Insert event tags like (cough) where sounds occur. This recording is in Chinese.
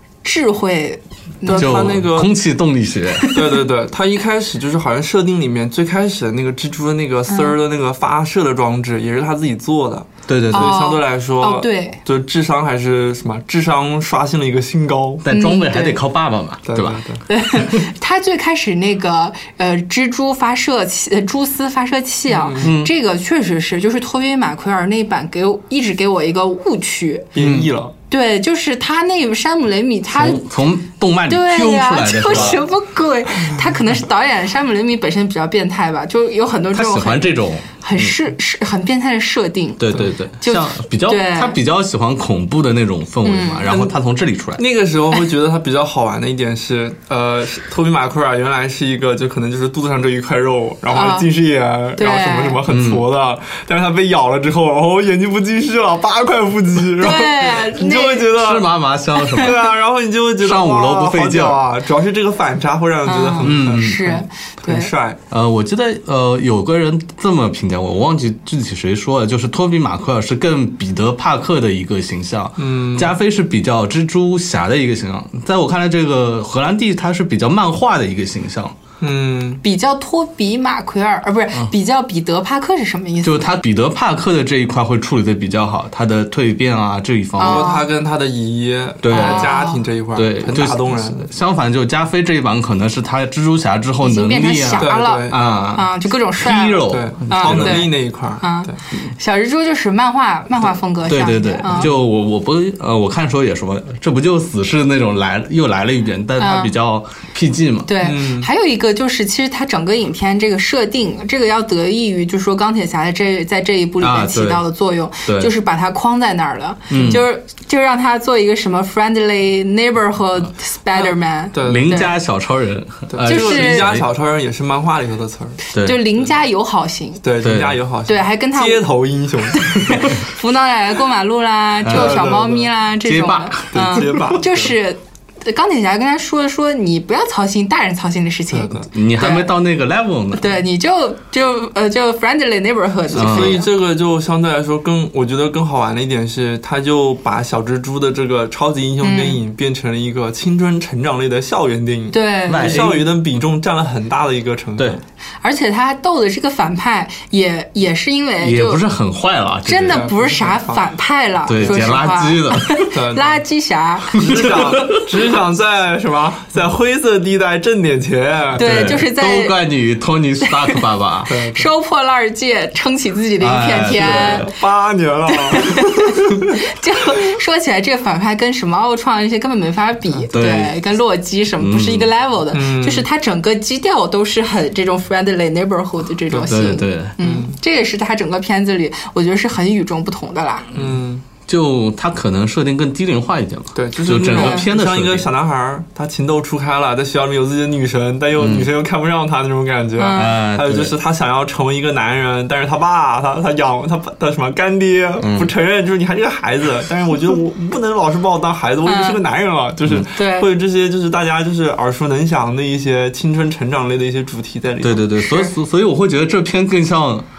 智慧。对就他那个空气动力学， (laughs) 对对对，他一开始就是好像设定里面最开始的那个蜘蛛的那个丝儿的那个发射的装置，也是他自己做的，对对对，所以哦相对来哦说，对，就智商还是什么，智商刷新了一个新高，但装备嗯还对得靠爸爸嘛，对吧？？对 (laughs) 对，他最开始那个呃蜘蛛发射器、呃蛛丝发射器啊，嗯这个确实是就是托比马奎尔那一版给我一直给我一个误区，变异了。对，就是他那个山姆雷米他。从从动漫里对 Q 出呀、来的嗯就是什吧？么鬼？他可能是导演山姆雷米本身比较变态吧，就有很多这他种喜欢很这种，嗯很设是很变态的设定。对对对，就像比较对嗯他比较喜欢恐怖的那种氛围嘛，然后他从这里出来，那个时候会觉得他比较好玩的一点是，呃，是托比马奎尔原来是一个就可能就是肚子上这一块肉，然后还近视眼，对然后什么什么很矬的，但是他被咬了之后，哦，眼睛不近视了，八块腹肌，然后对， (laughs) 你就那会觉得吃麻麻香 (laughs) 什么 (laughs) 对啊，然后你就会觉得上五哇楼不费好劲屌啊，主要是这个反差会让人觉得很、嗯很是对很帅，呃，我记得呃，有个人这么评价我，我忘记具体谁说了，就是托比马奎尔是更彼得帕克的一个形象，嗯，加菲是比较蜘蛛侠的一个形象，在我看来，这个荷兰弟他是比较漫画的一个形象，嗯比较托比马奎尔，呃，不是嗯比较彼得帕克是什么意思？就他彼得帕克的这一块会处理的比较好，他的蜕变啊这一方哦面。包括他跟他的姨对他的家庭这一块儿，对，很就打动人。相反，就加菲这一版可能是他蜘蛛侠之后已经能变成力侠啊了对对啊啊，就各种帅了。 ，hero 对，啊超能对力那一块儿，啊对，小蜘蛛就是漫画漫画风格对上对一对点，啊，就我我不呃，我看的时候也说，这不就死侍那种来又来了一遍，但他嗯比较 PG 嘛，对，还有一个就是，其实它整个影片这个设定，这个要得益于，就是说钢铁侠的这在这一部里啊面对起到的作用，对嗯就是把它框在那儿了，就是就让它做一个什么 friendly neighborhood 啊 Spider-Man，、对邻家小超人，呃就这个是邻家小超人也是漫画里头的词儿，就对邻家友好型，对，对邻家友好，对，还跟他街头 (laughs) 英雄，扶老奶奶过马路啦，啊救小猫咪啦，这种的，对嗯，街霸就是钢铁侠跟他说说，你不要操心大人操心的事情对，的你还没到那个 level 呢，对，你就就呃就 friendly neighborhood 就嗯可所以以了。这个就相对来说更，我觉得更好玩的一点是，他就把小蜘蛛的这个超级英雄电影变成了一个青春成长类的校园电影，，对，那校园的比重占了很大的一个成哎对分，，而且他斗的这个反派也也是因为也哎就不是很坏了，这个真的人不是啥不是很反派了，对说捡实垃话，圾的，对， (laughs) 垃圾侠，只是想只是想在什么，在灰色地带挣点钱，对，就是在都怪你托尼·斯塔克 (laughs) 爸爸，收破烂儿界撑起自己的一片天。哎对八年了， (laughs) 就说起来，这个反派跟什么奥创这些根本没法比，嗯对跟洛基什么不是一个 level 的，嗯就是他整个基调都是很这种 friendly neighborhood 的这种性，对对。嗯，这也是他整个片子里我觉得是很与众不同的啦，嗯，就他可能设定更低龄化一点吧，对，就就是整那个种片的像一设个定小男孩儿，他情窦初开了，在学校里面有自己的女神，但又、女神又看不上他那种感觉。嗯哎还有就对是他想要成为一个男人，但是他爸他他养他他什么干爹不承嗯认，就是你还是个孩子。但是我觉得我不能老是把我当孩子，我已经是个男人了，就是嗯对会有这些就是大家就是耳熟能详的一些青春成长类的一些主题在里面。对对对，所以所以我会觉得这篇更像，